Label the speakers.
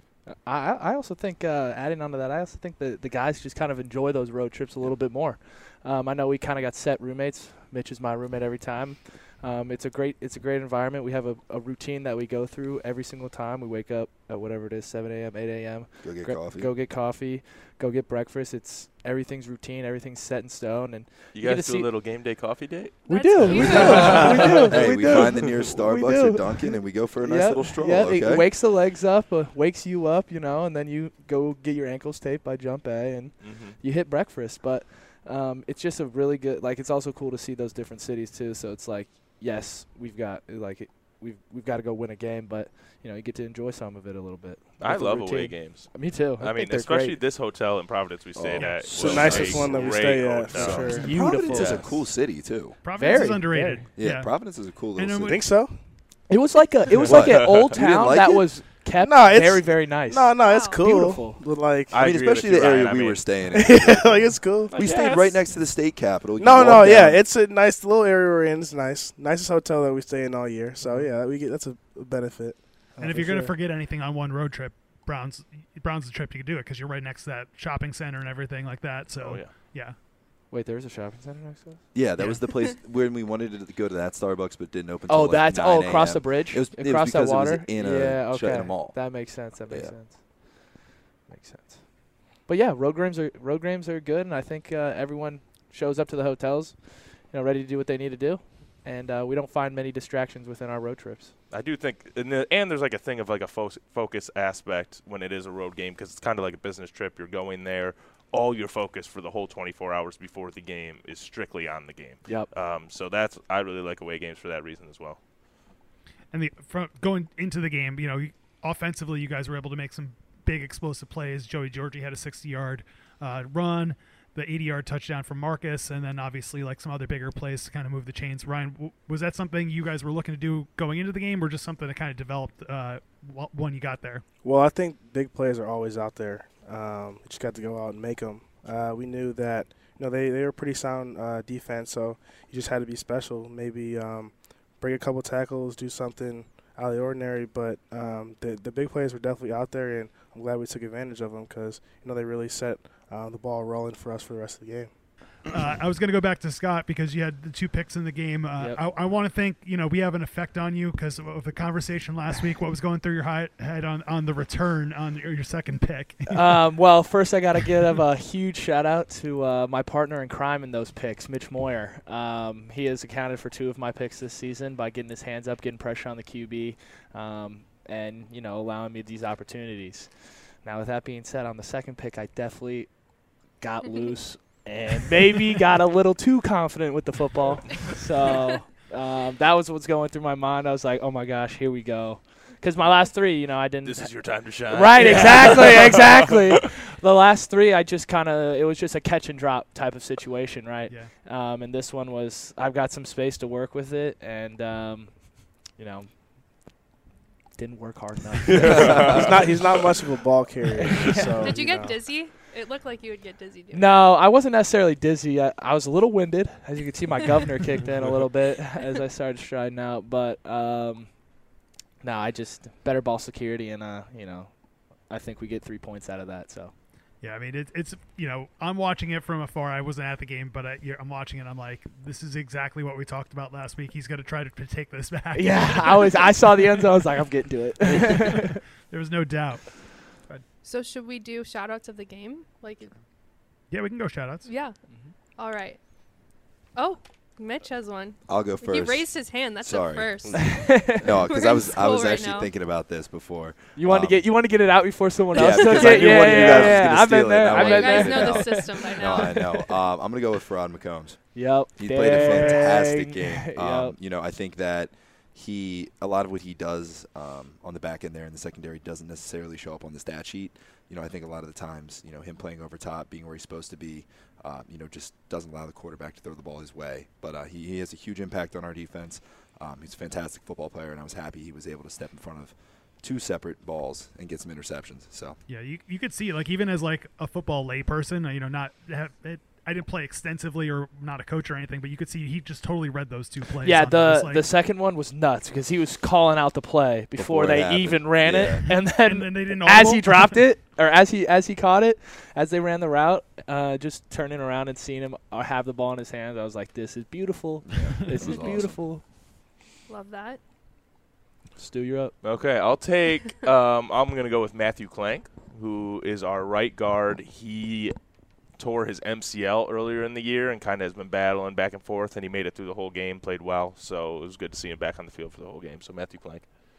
Speaker 1: I I also think uh, adding on to that, I also think that the guys just kind of enjoy those road trips a little bit more. Um, I know we kind of got set roommates. Mitch is my roommate every time. Um, it's a great it's a great environment. We have a, a routine that we go through every single time. We wake up at whatever it is, 7 a.m., 8 a.m.
Speaker 2: go get
Speaker 1: gra-
Speaker 2: coffee.
Speaker 1: Go get coffee. Go get breakfast. It's everything's routine. Everything's set in stone. And
Speaker 3: You
Speaker 1: You get
Speaker 3: guys
Speaker 1: to
Speaker 3: do a
Speaker 1: see-
Speaker 3: little game day coffee date?
Speaker 1: we
Speaker 4: That's
Speaker 1: do.
Speaker 4: cute.
Speaker 1: We do. we do.
Speaker 2: hey, we,
Speaker 1: we do.
Speaker 2: find the nearest
Speaker 1: We
Speaker 2: Starbucks or
Speaker 1: do.
Speaker 2: Dunkin', and we go for a nice
Speaker 1: Yeah,
Speaker 2: little stroll.
Speaker 1: Yeah,
Speaker 2: Oh, okay.
Speaker 1: it wakes the legs up, uh, wakes you up, you know, and then you go get your ankles taped by Jump A, and
Speaker 3: Mm-hmm.
Speaker 1: you hit breakfast. But um, it's just a really good. Like it's also cool to see those different cities too. So it's like, yes, we've got like it, we've we've got to go win a game, but you know you get to enjoy some of it a little bit.
Speaker 3: I
Speaker 1: With the
Speaker 3: love away
Speaker 1: routine.
Speaker 3: games.
Speaker 1: Me too.
Speaker 3: I,
Speaker 1: I,
Speaker 3: mean,
Speaker 1: think they're
Speaker 3: especially
Speaker 1: great.
Speaker 3: this hotel in Providence we stayed
Speaker 2: Oh,
Speaker 3: at.
Speaker 2: so
Speaker 3: was
Speaker 2: nice.
Speaker 3: a
Speaker 2: one that we
Speaker 3: great
Speaker 1: stay at, for
Speaker 3: hotel.
Speaker 1: sure.
Speaker 2: And Providence
Speaker 1: Beautiful.
Speaker 2: is a cool city too.
Speaker 5: Providence is
Speaker 1: Very,
Speaker 5: underrated.
Speaker 2: Yeah, Providence is a cool
Speaker 5: And
Speaker 2: little
Speaker 5: then
Speaker 2: city.
Speaker 5: we-
Speaker 3: Think so?
Speaker 1: It was like a it was
Speaker 2: What?
Speaker 1: like an old
Speaker 2: You didn't
Speaker 1: town
Speaker 2: like
Speaker 1: that
Speaker 2: it?
Speaker 1: was kept
Speaker 6: No, it's-
Speaker 1: very very nice.
Speaker 6: no, it's
Speaker 4: Wow.
Speaker 6: cool.
Speaker 1: Beautiful.
Speaker 6: But like,
Speaker 3: I
Speaker 2: I mean,
Speaker 3: agree with
Speaker 2: especially
Speaker 3: you,
Speaker 2: the
Speaker 3: Ryan.
Speaker 2: area
Speaker 3: I
Speaker 2: we
Speaker 3: mean,
Speaker 2: were staying in.
Speaker 6: like it's cool.
Speaker 2: we stayed right next to the state capitol. You
Speaker 6: No,
Speaker 2: walk
Speaker 6: no, yeah,
Speaker 2: down-
Speaker 6: it's a nice little area we're in. It's nice, nicest hotel that we stay in all year. So yeah, we get that's a a benefit. uh,
Speaker 5: And if
Speaker 6: for
Speaker 5: you're gonna
Speaker 6: sure.
Speaker 5: forget anything on one road trip, Brown's Brown's the trip you could do it because you're right next to that shopping center and everything like that. So
Speaker 3: Oh, yeah.
Speaker 5: yeah.
Speaker 1: Wait, there's a shopping center next to us.
Speaker 2: yeah, that
Speaker 5: Yeah.
Speaker 2: was the place when we wanted to go to that Starbucks, but didn't open.
Speaker 1: Oh,
Speaker 2: till, like,
Speaker 1: that's
Speaker 2: 9
Speaker 1: oh across
Speaker 2: a.m..
Speaker 1: the bridge.
Speaker 2: It was- it was
Speaker 1: across
Speaker 2: because
Speaker 1: that
Speaker 2: it was
Speaker 1: water.
Speaker 2: in a-
Speaker 1: yeah,
Speaker 2: shut
Speaker 1: okay.
Speaker 2: in a mall.
Speaker 1: That makes sense. That makes
Speaker 2: Yeah.
Speaker 1: sense. Makes sense. But yeah, road games are road games are good, and I think uh, everyone shows up to the hotels, you know, ready to do what they need to do, and uh, we don't find many distractions within our road trips.
Speaker 3: I do think, and, the, and there's like a thing of like a fo- focus aspect when it is a road game because it's kind of like a business trip. You're going there, all your focus for the whole 24 hours before the game is strictly on the game.
Speaker 1: Yep.
Speaker 3: Um, so that's I really like away games for that reason as well.
Speaker 5: And the from going into the game, you know, you- offensively, you guys were able to make some big explosive plays. Joey Georgie had a 60 yard uh, run. the 80 yard touchdown from Marcus, and then obviously like some other bigger plays to kind of move the chains. Ryan, w- was that something you guys were looking to do going into the game, or just something that kind of developed uh, wh- when you got there?
Speaker 6: Well, I think big plays are always out there. Um, you just got to go out and make them. Uh, we knew that you know they they were pretty sound uh, defense, so you just had to be special. Maybe um, break a couple tackles, do something out of the ordinary. But um, the the big plays were definitely out there, and I'm glad we took advantage of them because you know they really set uh, the ball rolling for us for the rest of the game.
Speaker 5: Uh, I was going to go back to Scott because you had the two picks in the game. Uh,
Speaker 7: Yep.
Speaker 5: I, I want to think you know we have an effect on you because of the conversation last week. What was going through your hi- head on, on the return on your, your second pick?
Speaker 1: um, well, first I got to give a huge shout out to uh, my partner in crime in those picks, Mitch Moyer. Um, he has accounted for two of my picks this season by getting his hands up, getting pressure on the QB, um, and you know allowing me these opportunities. Now, with that being said, on the second pick, I definitely got loose and maybe got a little too confident with the football. So um, that was what's going through my mind. I was like, oh my gosh, here we go. Because my last three, you know, I didn't.
Speaker 3: This is your time to shine.
Speaker 1: Right, exactly, exactly. The last three, I just kind of it was just a catch and drop type of situation, right?
Speaker 5: Yeah.
Speaker 1: Um, and this one was I've got some space to work with it, and um, you know, didn't work hard enough.
Speaker 6: he's not he's not much of a ball carrier. So,
Speaker 4: Did you get
Speaker 6: know.
Speaker 4: dizzy? It looked like you would get dizzy. Doing
Speaker 1: No, I wasn't necessarily dizzy. I, I was a little winded, as you can see. My governor kicked in a little bit as I started striding out, but um, no, I just better ball security, and uh, you know, I think we get three points out of that. So
Speaker 5: yeah, I mean it, it's you know I'm watching it from afar. I wasn't at the game, but I, yeah, I'm watching it. I'm like, this is exactly what we talked about last week. He's going to try to p- take this back.
Speaker 1: yeah, I was. I saw the end zone. I was like, I'm getting to it.
Speaker 5: there was no doubt.
Speaker 4: So should we do shout outs of the game? Like,
Speaker 5: Yeah, we can go shout outs.
Speaker 4: yeah. All right. Oh, Mitch has one.
Speaker 2: I'll go first.
Speaker 4: He raised his hand. That's
Speaker 2: Sorry.
Speaker 4: a first.
Speaker 2: no, because I
Speaker 4: We're in
Speaker 2: was I was
Speaker 4: school right
Speaker 2: actually
Speaker 4: now.
Speaker 2: thinking about this before.
Speaker 1: you wanted
Speaker 2: Um,
Speaker 1: to get. You wanted to get it out before someone
Speaker 2: Yeah,
Speaker 1: else took
Speaker 2: because I
Speaker 1: it.
Speaker 2: knew
Speaker 1: Yeah,
Speaker 2: one of you guys was
Speaker 1: yeah,
Speaker 2: gonna
Speaker 1: yeah. I've
Speaker 2: steal
Speaker 1: been
Speaker 2: it,
Speaker 1: there.
Speaker 2: and I
Speaker 1: I've
Speaker 4: Oh, you
Speaker 2: wasn't
Speaker 1: been
Speaker 4: guys
Speaker 1: there.
Speaker 2: gonna
Speaker 4: know
Speaker 2: No.
Speaker 4: the system by now.
Speaker 2: No, I know. Um, I'm gonna go with Farad McCombs.
Speaker 1: Yep.
Speaker 2: He played a fantastic
Speaker 1: Dang.
Speaker 2: game. Um,
Speaker 1: Yep.
Speaker 2: You know, I think that he a lot of what he does um, on the back end there in the secondary doesn't necessarily show up on the stat sheet. You know, I think a lot of the times, you know, him playing over top, being where he's supposed to be, uh, you know, just doesn't allow the quarterback to throw the ball his way. But uh, he, he has a huge impact on our defense. Um, he's a fantastic football player, and I was happy he was able to step in front of two separate balls and get some interceptions. So
Speaker 5: Yeah, you, you could see like even as like a football layperson, you know, not have, it, I didn't play extensively or not a coach or anything, but you could see he just totally read those two plays.
Speaker 1: Yeah,
Speaker 5: on those,
Speaker 1: the
Speaker 5: like-
Speaker 1: the second one was nuts because he was calling out the play
Speaker 2: Before
Speaker 1: before,
Speaker 2: it
Speaker 1: they
Speaker 2: happened.
Speaker 1: even ran it, and then,
Speaker 5: and then they didn't
Speaker 1: as
Speaker 5: audible.
Speaker 1: he dropped it or as he as he caught it, as they ran the route, uh, just turning around and seeing him uh, have the ball in his hands, I was like, "This is beautiful. this
Speaker 2: was
Speaker 1: is
Speaker 2: awesome.
Speaker 1: beautiful."
Speaker 4: Love that.
Speaker 1: Stu, you're up.
Speaker 3: Okay, I'll take. um, I'm going to go with Matthew Clank, who is our right guard. He tore his MCL earlier in the year and kind of has been battling back and forth, and he made it through the whole game, played well. So it was good to see him back on the field for the whole game. So Matthew Clank.